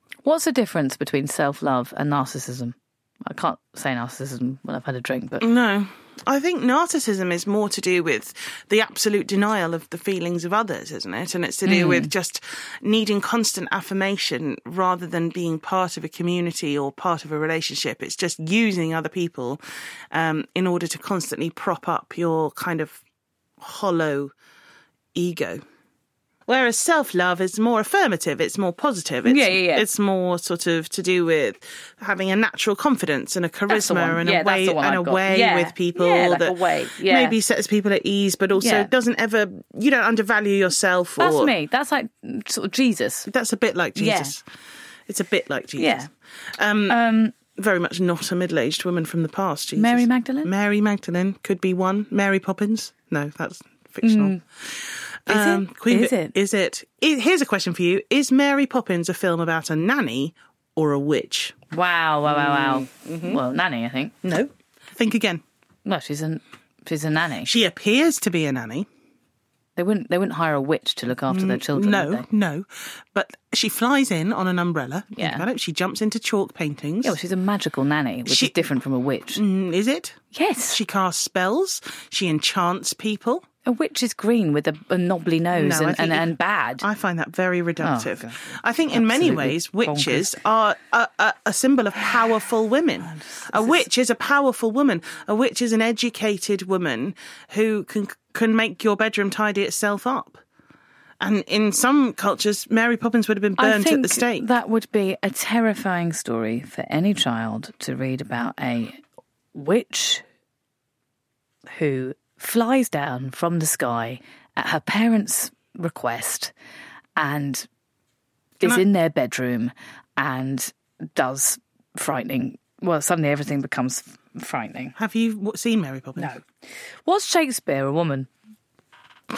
What's the difference between self love and narcissism? I can't say narcissism when I've had a drink, but No. I think narcissism is more to do with the absolute denial of the feelings of others, isn't it? And it's to Mm. do with just needing constant affirmation rather than being part of a community or part of a relationship. It's just using other people um, in order to constantly prop up your kind of hollow ego. Whereas self love is more affirmative, it's more positive, it's, Yeah, yeah, yeah. it's more sort of to do with having a natural confidence and a charisma That's the one. charisma and Yeah, a that's way the one and a I've got. way Yeah. with people Yeah, like that a way. Yeah. maybe sets people at ease, but also Yeah. doesn't ever you don't undervalue yourself. that's or, me. That's like mm, sort of Jesus. That's a bit like Yeah. Jesus. It's a bit like Jesus. Yeah. Um, Um, Very much not a middle-aged woman from the past. Jesus. Mary Magdalene? Mary Magdalene could be one. Mary Poppins. No, that's fictional. Mm. Um, Is it? Queen Is Vi- it? Is it? I- Here's a question for you: Is Mary Poppins a film about a nanny or a witch? Wow, wow, wow, wow. Well, nanny, I think. Mm-hmm. No. Think again. Well, she's an she's a nanny. She appears to be a nanny. They wouldn't they wouldn't hire a witch to look after their children. Mm, No, Would they? no. But she flies in on an umbrella. Think Yeah. about it. She jumps into chalk paintings. Yeah, well, she's a magical nanny, which She- is different from a witch. Mm, Is it? Yes, She casts spells. She enchants people. a witch is green with a, a knobbly nose No, and, I and, think- and bad. I find that very reductive. Oh, God. I think in many Absolutely ways, witches are a, a, a symbol of powerful women. A witch is a powerful woman. A witch is an educated woman who can can make your bedroom tidy itself up. And in some cultures, Mary Poppins would have been I burnt think at the stake. That would be a terrifying story for any child to read about a witch who flies down from the sky at her parents' request and is in their bedroom and does frightening. Well, suddenly everything becomes frightening. have you w- seen Mary Poppins? No. Was Shakespeare a woman?